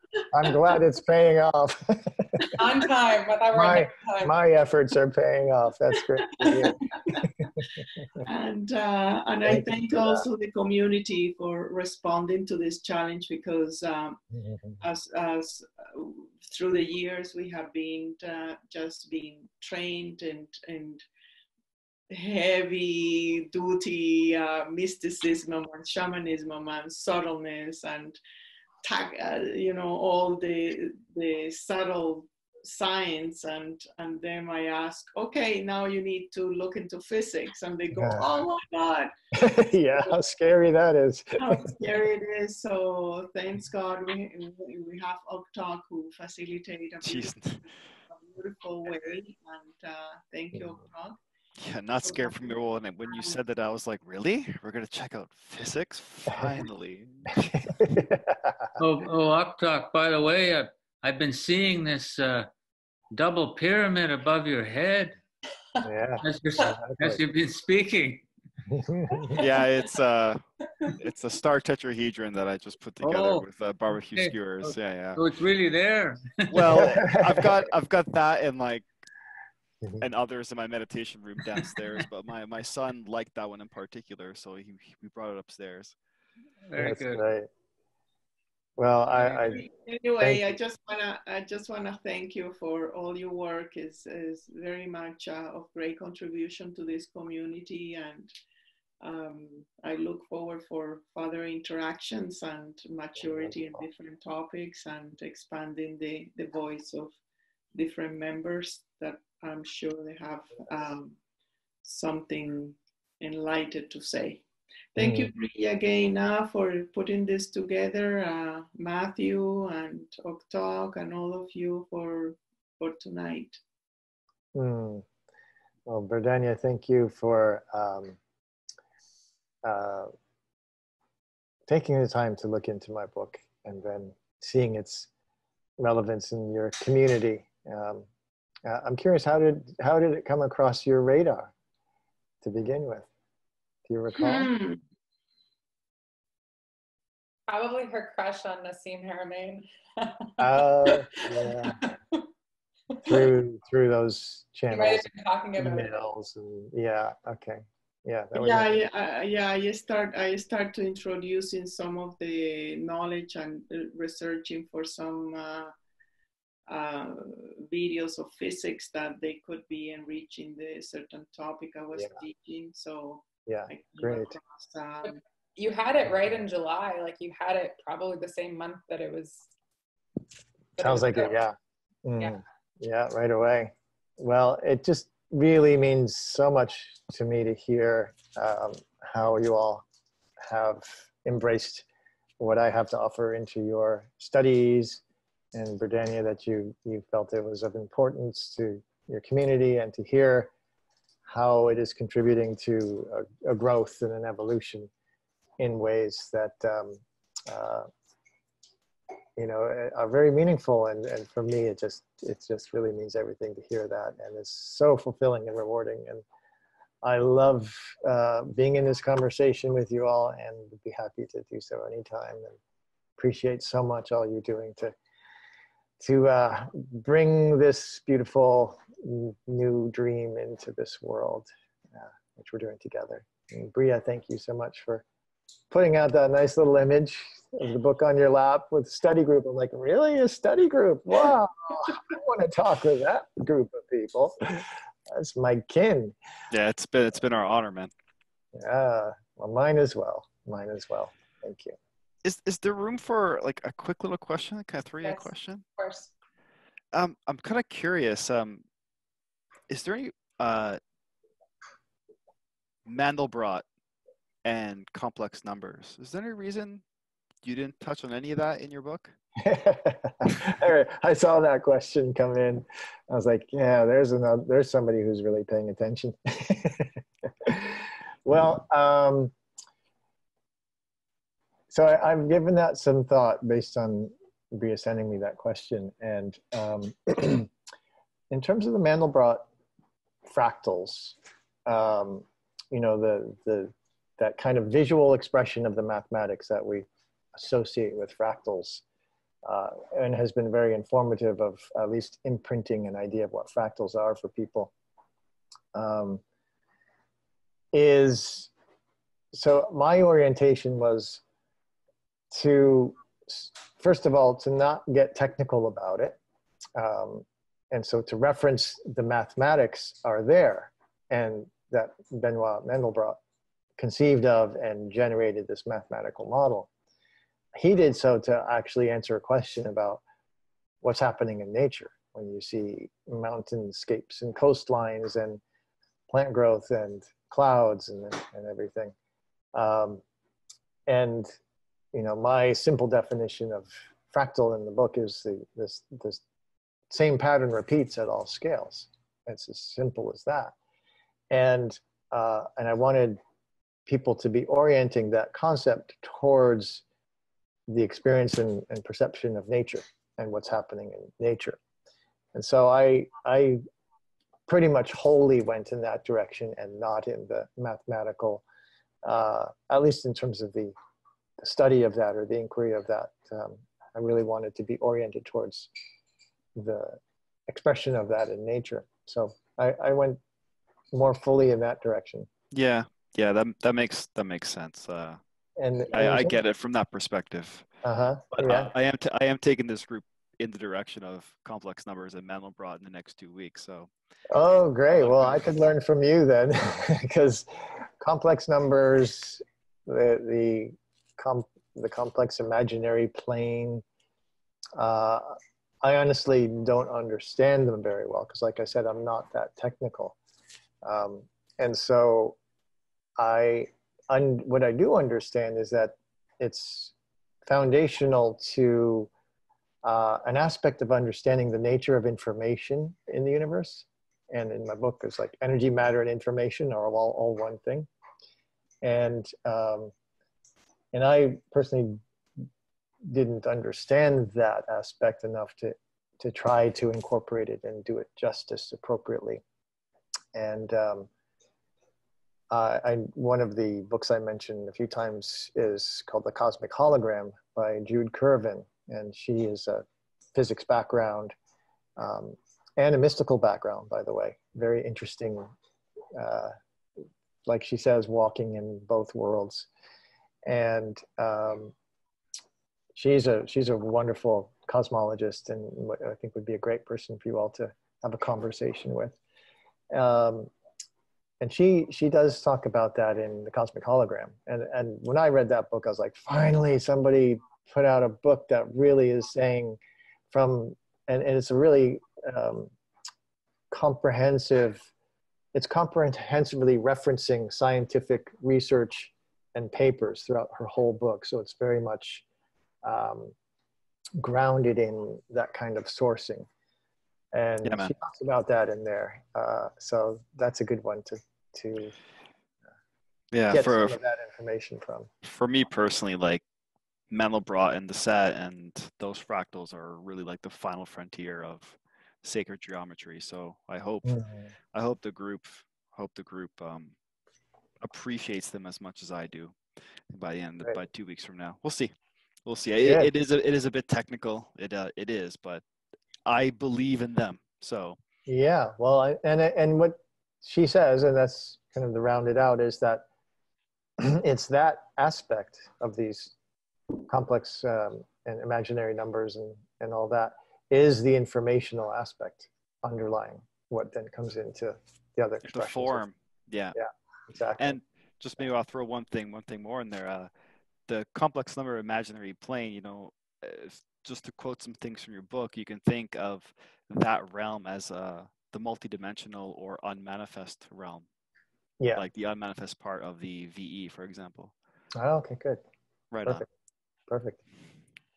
I'm glad it's paying off. On time, my, time. My efforts are paying off. That's great. and uh, and thank I thank also the community for responding to this challenge because um, mm-hmm. as as uh, through the years we have been uh, just being trained and and heavy duty uh, mysticism and shamanism and subtleness and tag, uh, you know all the the subtle science and and then I ask, okay, now you need to look into physics, and they go, yeah. oh my god, yeah, how scary that is. how scary it is. So thanks God we we have Octave who facilitate a beautiful, a beautiful way, and uh, thank you Octave. Yeah, not scared from your role. And when you said that, I was like, really? We're going to check out physics? Finally. oh, oh, Octave, by the way, I've, I've been seeing this uh, double pyramid above your head. Yeah. As, you're, as you've been speaking. yeah, it's uh, it's a star tetrahedron that I just put together Oh, with uh, barbecue okay. skewers. Yeah, yeah. So it's really there. Well, I've got I've got that and like. And others in my meditation room downstairs. But my my son liked that one in particular, so he we brought it upstairs. Very That's good. great. Well, I, I Anyway, I just wanna I just wanna thank you for all your work. is is very much uh, of great contribution to this community, and um, I look forward for further interactions and maturity in different topics and expanding the the voice of different members that I'm sure they have um, something enlightened to say. Thank you, Bri, again uh, for putting this together, uh, Matthew and Octave and all of you for for tonight. Mm. Well, Berdhanya, thank you for um, uh, taking the time to look into my book and then seeing its relevance in your community. Um, uh, I'm curious, how did how did it come across your radar to begin with? Do you recall? Hmm. Probably her crush on Nassim Haramein. Oh, yeah. Through through those channels, talking about emails, and yeah, okay, yeah, Yeah, I, I, yeah. I start I start to introducing some of the knowledge and uh, researching for some uh, uh, videos of physics that they could be enriching the certain topic I was Yeah. teaching. So yeah, great. across, um, You had it right in July. Like you had it probably the same month that it was. that it Sounds was like it, out. yeah. Yeah. Mm, yeah, right away. Well, it just really means so much to me to hear um, how you all have embraced what I have to offer into your studies and Berdhanya that you you felt it was of importance to your community and to hear how it is contributing to a, a growth and an evolution in ways that um, uh, you know are very meaningful. And, and for me it just it just really means everything to hear that. And it's so fulfilling and rewarding. And i love uh, being in this conversation with you all and be happy to do so anytime. And appreciate so much all you're doing to to uh, bring this beautiful new dream into this world uh, which we're doing together and bria thank you so much for putting out that nice little image of the book on your lap with study group. I'm like, really? A study group? Wow. I want to talk with that group of people. That's my kin. Yeah, it's been it's been our honor, man. Yeah. Well, mine as well. Mine as well. Thank you. Is is there room for like a quick little question? Can I throw you a question? Of course. Um, I'm kind of curious. Um, is there any uh, Mandelbrot and complex numbers? Is there any reason you didn't touch on any of that in your book? I saw that question come in. I was like, yeah, there's another, there's somebody who's really paying attention. well, um, so I, I've given that some thought based on Bria sending me that question. And um, in terms of the Mandelbrot fractals, um, you know, the, the, that kind of visual expression of the mathematics that we associate with fractals uh, and has been very informative of at least imprinting an idea of what fractals are for people um, is so my orientation was to first of all to not get technical about it um, and so to reference the mathematics are there and that benoit mandelbrot conceived of and generated this mathematical model he did so to actually answer a question about what's happening in nature when you see mountainscapes and coastlines and plant growth and clouds and, and everything. Um, and, you know, my simple definition of fractal in the book is the, this, this same pattern repeats at all scales. It's as simple as that. And, uh, and I wanted people to be orienting that concept towards the experience and, and, perception of nature and what's happening in nature. And so I, I pretty much wholly went in that direction and not in the mathematical uh, at least in terms of the, the study of that or the inquiry of that, um, I really wanted to be oriented towards the expression of that in nature. So I, I went more fully in that direction. Yeah, yeah, that that makes that makes sense. Uh, And I, I get it from that perspective. Uh huh. But Yeah. uh, I am t- I am taking this group in the direction of complex numbers and Mandelbrot in the next two weeks. So Oh, great. Well, I could learn from you then, because complex numbers, the the com the complex imaginary plane. Uh, I honestly don't understand them very well because, like I said, I'm not that technical, um, and so I un, what I do understand is that it's foundational to uh, an aspect of understanding the nature of information in the universe and in my book it's like energy matter and information are all, all one thing and um, and i personally didn't understand that aspect enough to to try to incorporate it and do it justice appropriately and um, I, I one of the books i mentioned a few times is called the cosmic hologram by Jude Currivan and she is a physics background um, and a mystical background, by the way. Very interesting, uh, like she says, walking in both worlds. And um, she's a she's a wonderful cosmologist, and I think would be a great person for you all to have a conversation with. Um, and she she does talk about that in the Cosmic Hologram. And and when I read that book, I was like, finally, somebody put out a book that really is saying from and, and it's a really um, comprehensive it's comprehensively referencing scientific research and papers throughout her whole book. So it's very much um, grounded in that kind of sourcing. And Yeah, she talks about that in there. Uh, so that's a good one to to yeah, get for some of that information from. For me personally, like Mandelbrot and the set and those fractals are really like the final frontier of sacred geometry. So I hope I hope the group hope the group um, appreciates them as much as I do by the end Great. by two weeks from now. We'll see. We'll see. It, Yeah. it is a, it is a bit technical. It uh, it is, but I believe in them. So Yeah, well, I, and and what she says, and that's kind of the rounded out, is that it's that aspect of these complex um, and imaginary numbers and and all that is the informational aspect underlying what then comes into the other the of- form, yeah. Exactly. And just maybe I'll throw one thing, one thing more in there. Uh, the complex number imaginary plane, you know, uh, just to quote some things from your book, you can think of that realm as uh, the multidimensional or unmanifest realm, yeah. like the unmanifest part of the VE, for example. oh, okay. Good. Right Perfect. Perfect.